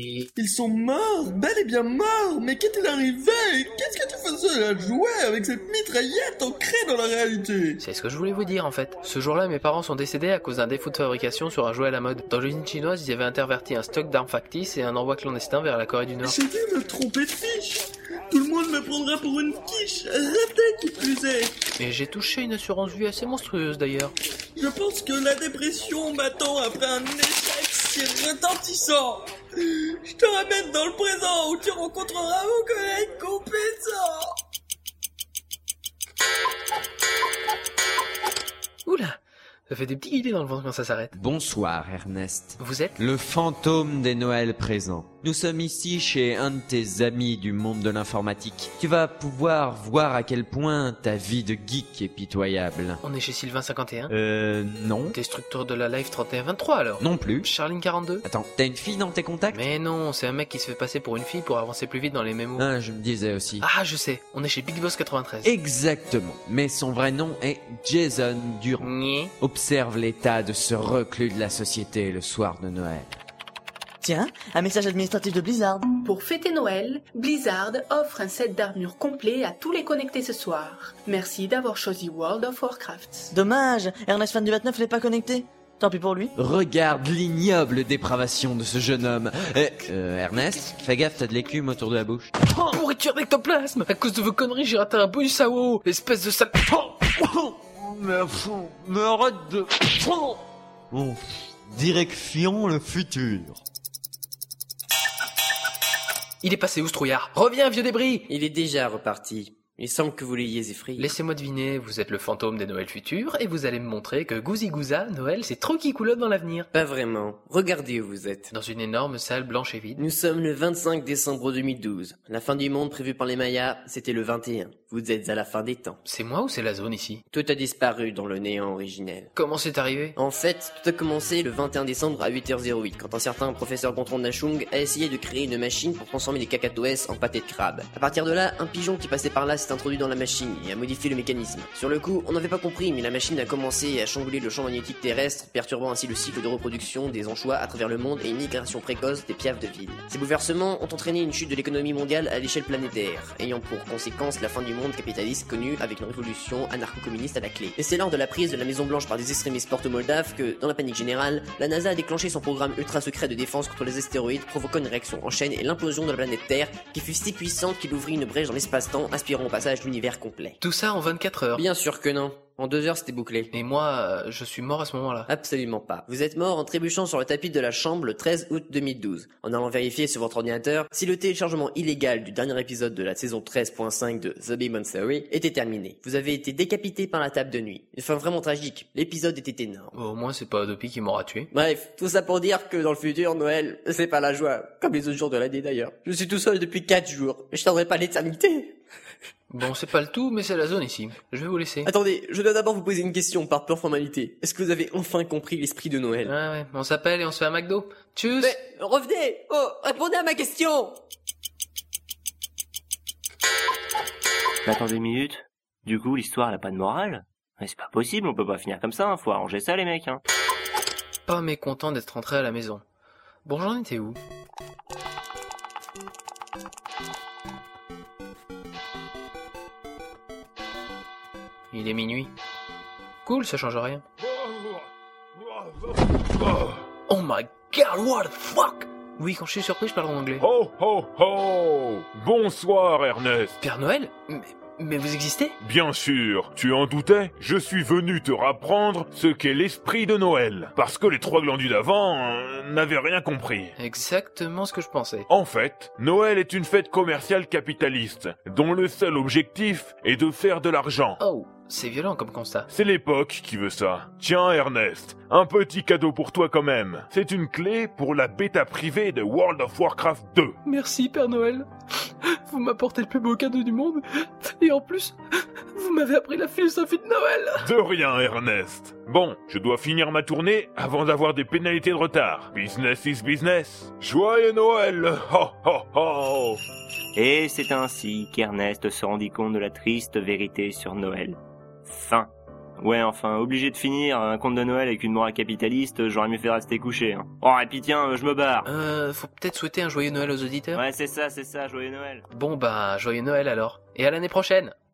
sont morts, bel et bien morts, mais qu'est-il arrivé Qu'est-ce que tu faisais à jouer avec cette mitraillette ancrée dans la réalité C'est ce que je voulais vous dire en fait. Ce jour-là, mes parents sont décédés à cause d'un défaut de fabrication sur un jouet à la mode. Dans l'usine chinoise, ils avaient interverti un stock d'armes factices et un envoi clandestin vers la Corée du Nord. J'ai dû me tromper de fiche Tout le monde me prendra pour une quiche, ratée qui plus est Et j'ai touché une assurance vue assez monstrueuse d'ailleurs. Je pense que la dépression m'attend après un échec si retentissant. Je te ramène dans le présent où tu rencontreras mon collègue compétent. Oula Ça fait des petits guillis dans le ventre quand ça s'arrête. Bonsoir Ernest. Vous êtes Le fantôme des Noëls présents. Nous sommes ici chez un de tes amis du monde de l'informatique. Tu vas pouvoir voir à quel point ta vie de geek est pitoyable. On est chez Sylvain 51 Euh, non. Destructeur de la Live 3123 alors Non plus. Charline 42 Attends, t'as une fille dans tes contacts Mais non, c'est un mec qui se fait passer pour une fille pour avancer plus vite dans les mémos. Ah, je me disais aussi. Ah, je sais, on est chez Big Boss 93. Exactement. Mais son vrai nom est Jason Durand. Nyeh. Observe l'état de ce reclus de la société le soir de Noël. Tiens, un message administratif de Blizzard. Pour fêter Noël, Blizzard offre un set d'armure complet à tous les connectés ce soir. Merci d'avoir choisi World of Warcraft. Dommage, Ernest Fan du 29 n'est pas connecté. Tant pis pour lui. Regarde l'ignoble dépravation de ce jeune homme. Eh, euh, Ernest, fais gaffe, t'as de l'écume autour de la bouche. Oh, pourriture d'ectoplasme À cause de vos conneries, j'ai raté un bonus à WoW Espèce de sale... Oh Mais, mais arrête de... Bon, direction le futur. Il est passé où ce trouillard Reviens, vieux débris Il est déjà reparti. Il semble que vous l'ayez effrayé. Laissez-moi deviner, vous êtes le fantôme des Noëls futurs et vous allez me montrer que Gouzi Gouza, Noël, c'est trop qui coulotte dans l'avenir. Pas vraiment. Regardez où vous êtes. Dans une énorme salle blanche et vide, Nous sommes le 25 décembre 2012. La fin du monde prévue par les Mayas, c'était le 21. Vous êtes à la fin des temps. c'est moi ou c'est la zone ici Tout a disparu dans le néant originel. Comment c'est arrivé En fait, tout a commencé le 21 décembre à 8h08, quand un certain professeur Gontran Nachung a essayé de créer une machine pour transformer les cacatoès en pâté de crabe. À partir de là, un pigeon qui passait par là s'est introduit dans la machine et a modifié le mécanisme. Sur le coup, on n'avait pas compris, mais la machine a commencé à chambouler le champ magnétique terrestre, perturbant ainsi le cycle de reproduction des anchois à travers le monde et une migration précoce des piaves de ville. Ces bouleversements ont entraîné une chute de l'économie mondiale à l'échelle planétaire, ayant pour conséquence la fin du monde capitaliste connu avec une révolution anarcho-communiste à la clé. Et c'est lors de la prise de la Maison Blanche par des extrémistes porto-moldaves que, dans la panique générale, la NASA a déclenché son programme ultra secret de défense contre les astéroïdes, provoquant une réaction en chaîne et l'implosion de la planète Terre, qui fut si puissante qu'il ouvrit une brèche dans l'espace-temps, aspirant au passage l'univers complet. Tout ça en 24 heures. Bien sûr que non. En deux heures, c'était bouclé. Et moi, euh, je suis mort à ce moment-là. Absolument pas. Vous êtes mort en trébuchant sur le tapis de la chambre le 13 août 2012, en allant vérifier sur votre ordinateur si le téléchargement illégal du dernier épisode de la saison 13.5 de The Big Bang Theory était terminé. Vous avez été décapité par la table de nuit. Une fin vraiment tragique. L'épisode était énorme. Bon, au moins, c'est pas Adopi qui m'aura tué. Bref, tout ça pour dire que dans le futur, Noël, c'est pas la joie. Comme les autres jours de l'année d'ailleurs. Je suis tout seul depuis 4 jours. Je tiendrai pas l'éternité. Bon, c'est pas le tout, mais c'est la zone ici. Je vais vous laisser. Attendez, je dois d'abord vous poser une question par pure formalité. Est-ce que vous avez enfin compris l'esprit de Noël? Ouais, ouais, on s'appelle et on se fait un McDo. Tchuss Mais revenez Oh, répondez à ma question Attendez une minute. Du coup, l'histoire, elle a pas de morale Mais c'est pas possible, on peut pas finir comme ça, hein. faut arranger ça, les mecs. Hein. Pas mécontent d'être rentré à la maison. Bon, j'en étais où Il est minuit. Cool, ça change rien. Oh my god, what the fuck Oui, quand je suis surpris, je parle en anglais. Ho ho ho Bonsoir Ernest Père Noël mais, mais vous existez Bien sûr, tu en doutais Je suis venu te rapprendre ce qu'est l'esprit de Noël. Parce que les trois glandus d'avant euh, n'avaient rien compris. Exactement ce que je pensais. Oh. En fait, Noël est une fête commerciale capitaliste, dont le seul objectif est de faire de l'argent. Oh, c'est violent comme constat. C'est l'époque qui veut ça. Tiens Ernest, un petit cadeau pour toi quand même. C'est une clé pour la bêta privée de World of Warcraft 2. Merci Père Noël. Vous m'apportez le plus beau cadeau du monde. Et en plus, vous m'avez appris la philosophie de Noël. De rien, Ernest. Bon, je dois finir ma tournée avant d'avoir des pénalités de retard. Business is business. Joyeux Noël Ho ho ho Et c'est ainsi qu'Ernest se rendit compte de la triste vérité sur Noël. Fin. Ouais, enfin, obligé de finir un conte de Noël avec une morale capitaliste, j'aurais mieux fait de rester couché. Hein. Oh, et puis tiens, euh, je me barre. Euh, faut peut-être souhaiter un joyeux Noël aux auditeurs. Ouais, c'est ça, c'est ça, joyeux Noël. Bon bah, joyeux Noël alors. Et à l'année prochaine.